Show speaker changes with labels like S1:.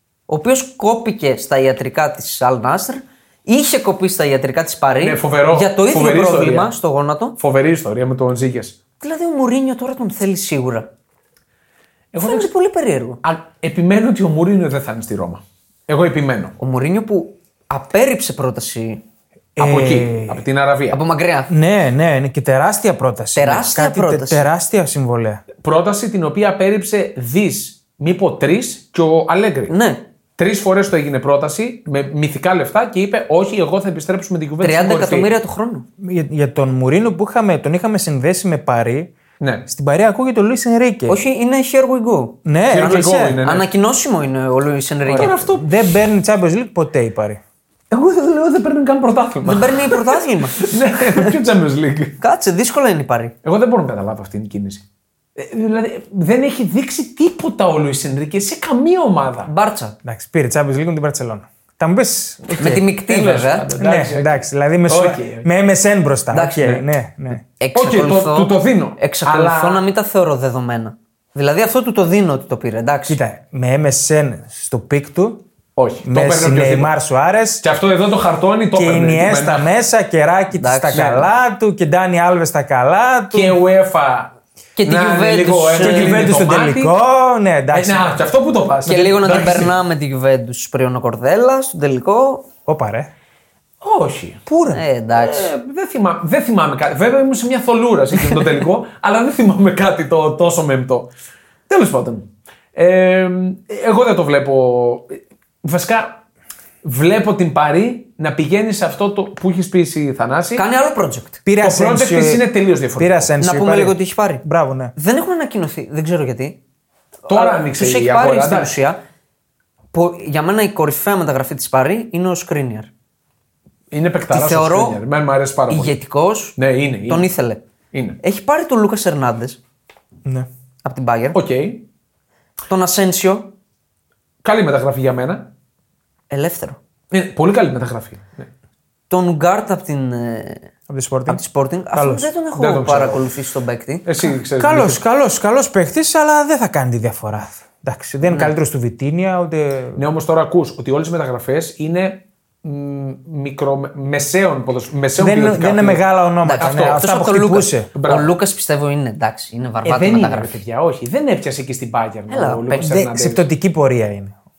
S1: Ο οποίο κόπηκε στα ιατρικά τη Αλ Νάσρ, είχε κοπεί στα ιατρικά τη Παρή
S2: Ναι, φοβερό.
S1: για το ίδιο
S2: Φοβερή
S1: πρόβλημα
S2: ιστορία.
S1: στο γόνατο.
S2: Φοβερή ιστορία με τον Ζήκε.
S1: Δηλαδή ο Μουρίνιο τώρα τον θέλει σίγουρα. Φαίνεται πολύ περίεργο.
S2: Επιμένω ότι ο Μουρίνιο δεν θα είναι στη Ρώμα. Εγώ επιμένω.
S1: Ο Μουρίνιο που απέρριψε πρόταση
S2: Από
S3: Ε,
S2: εκεί, από την Αραβία.
S1: από μακριά.
S3: Ναι, ναι, είναι και τεράστια πρόταση.
S1: Τεράστια
S3: Κάτι τε-
S1: πρόταση.
S3: τεράστια συμβολέα.
S2: Πρόταση την οποία απέρριψε δι, μήπω τρει και ο Αλέγκρι.
S1: Ναι,
S2: Τρει φορέ το έγινε πρόταση με μυθικά λεφτά και είπε: Όχι, εγώ θα επιστρέψω με την
S1: 30
S2: κουβέντα. στην κορυφή».
S1: εκατομμύρια του χρόνου.
S3: Για, για τον Μουρίνο που είχαμε, τον είχαμε συνδέσει με Παρή.
S2: Ναι.
S3: Στην Παρή ακούγεται ο Λουί Ενρίκε.
S1: Όχι, είναι here we go.
S3: Ναι,
S2: Here we
S3: Αναλυσέ.
S2: go είναι, Ε. ναι.
S1: Ανακοινώσιμο είναι ο Λουί Ενρίκε.
S3: Δεν παίρνει Champions League ποτέ η Παρή.
S2: Εγώ δεν λέω δεν παίρνει καν
S1: Δεν
S2: πρωτάθλημα.
S1: παίρνει πρωτάθλημα.
S2: ναι, ποιο Champions League.
S1: Κάτσε, δύσκολα είναι η Παρή.
S2: Εγώ δεν μπορώ να καταλάβω αυτή την κίνηση. Ε, δηλαδή δεν έχει δείξει τίποτα ο Λουί Ενρίκε σε καμία ομάδα.
S1: Μπάρτσα.
S3: Εντάξει, πήρε Champions League με την Παρσελόνα. Θα μου πει.
S1: Με τη μεικτή Ε, βέβαια.
S2: Ε, πάντων.
S3: Ναι,
S2: Εντάξει,
S3: εντάξει, δηλαδή με, σου-
S2: Οκ, οκ.
S3: με MSN μπροστά.
S1: Εντάξει,
S3: Οκ,
S1: ναι.
S3: ναι, ναι.
S2: Οκ,
S1: Εξακολουθώ,
S2: το- του το δίνω.
S1: εξακολουθώ
S2: Αλλά-
S1: να μην τα θεωρώ δεδομένα. Δηλαδή αυτό του το δίνω ότι το πήρε, εντάξει.
S3: Κοίτα, με MSN στο πικ του,
S2: Όχι. Το
S3: με
S2: παίρνει οποιοδήποτε.
S3: Νεϊμάρ Σουάρε
S2: Και αυτό εδώ το χαρτόνι το
S3: και η ναι.
S2: παίρνει.
S3: Νιέστα μέσα και Ράκη
S1: Εντάξει,
S3: στα
S1: ναι.
S3: καλά του και Ντάνι Άλβε στα καλά του.
S2: Και UEFA.
S1: Και την
S2: να είναι
S1: Juventus,
S2: λίγο
S1: ε,
S2: έτοιμη
S3: η Juventus
S2: το
S3: στο
S2: μάτι.
S3: τελικό. Ναι,
S2: Ε,
S3: εντάξει.
S2: ναι, και αυτό που το πας.
S1: και λίγο να την
S2: Εντάξει.
S1: περνάμε τη Juventus πριν ο Κορδέλα, στον τελικό.
S3: Όπα ρε.
S2: Όχι.
S3: Πού ρε.
S1: Ε, εντάξει.
S2: Ε, δεν, θυμά- δεν θυμάμαι κάτι. Βέβαια ήμουν σε μια θολούρα σε εκείνο το τελικό, αλλά δεν θυμάμαι κάτι το, τόσο μεμπτό. Τέλο πάντων. Ε, εγώ δεν το βλέπω. Βασικά, βλέπω την Παρή να πηγαίνει σε αυτό το που έχει πει εσύ, Θανάση.
S1: Κάνει άλλο project.
S3: Πήρε
S2: Το
S3: Asensio.
S2: project της είναι τελείως
S3: Πήρε
S2: διαφορετικό.
S3: Asensio,
S1: Να πούμε
S3: πάρε.
S1: λίγο τι έχει πάρει.
S3: Μπράβο, ναι.
S1: Δεν έχουν ανακοινωθεί, δεν ξέρω γιατί.
S2: Τώρα
S1: Αλλά
S2: άνοιξε
S1: τους
S2: η
S1: έχει
S2: αγορά,
S1: πάρει στην
S2: εντάξει.
S1: ουσία. Που για μένα η κορυφαία μεταγραφή τη Παρή είναι ο Σκρίνιαρ.
S2: Είναι παικταρά.
S1: Τη θεωρώ
S2: Μου αρέσει πάρα πολύ.
S1: Ηγετικό.
S2: Ναι, είναι. είναι.
S1: Τον ήθελε.
S2: Είναι.
S1: Έχει πάρει τον Λούκα Ερνάντε
S3: ναι.
S1: από την Bayern.
S2: Οκ.
S1: Τον Ασένσιο.
S2: Καλή μεταγραφή για μένα.
S1: Ελεύθερο.
S2: Είναι πολύ καλή μεταγραφή. Ναι.
S1: Τον Γκάρτ από την. ε,
S3: Από τη Sporting.
S1: από τη Sporting. Αυτό
S3: Καλός.
S1: δεν τον έχω
S2: Δεν τον ξέρω. Ε,
S1: παρακολουθήσει στον παίκτη.
S2: Εσύ ξέρει.
S3: Καλό, καλό, καλό παίχτη, αλλά δεν θα κάνει τη διαφορά. Εντάξει, δεν είναι καλύτερο του Βιτίνια, ούτε.
S2: Ναι, όμω τώρα ακού ότι όλε οι μεταγραφέ είναι μ, μικρο, μεσαίων ποδοσ... μεσαίων
S3: Δεν, είναι-
S2: ποιοτικά.
S3: δεν είναι μεγάλα ονόματα.
S1: Εντάξει,
S3: ναι,
S2: ε,
S1: αυτό,
S3: αυτά που
S1: αυτός ο Λούκας.
S3: χτυπούσε.
S2: Μπράβο.
S1: Ο Λούκα πιστεύω είναι εντάξει, είναι
S2: Ε,
S1: βαρβάτη
S2: δεν είναι, ρε,
S1: μεταγραφή.
S2: παιδιά, όχι. Δεν έπιασε εκεί στην Bayern
S1: Έλα,
S2: ο Λούκας
S1: παί-
S3: Δε-
S2: Ερνάντες.
S3: σε πτωτική πορεία είναι.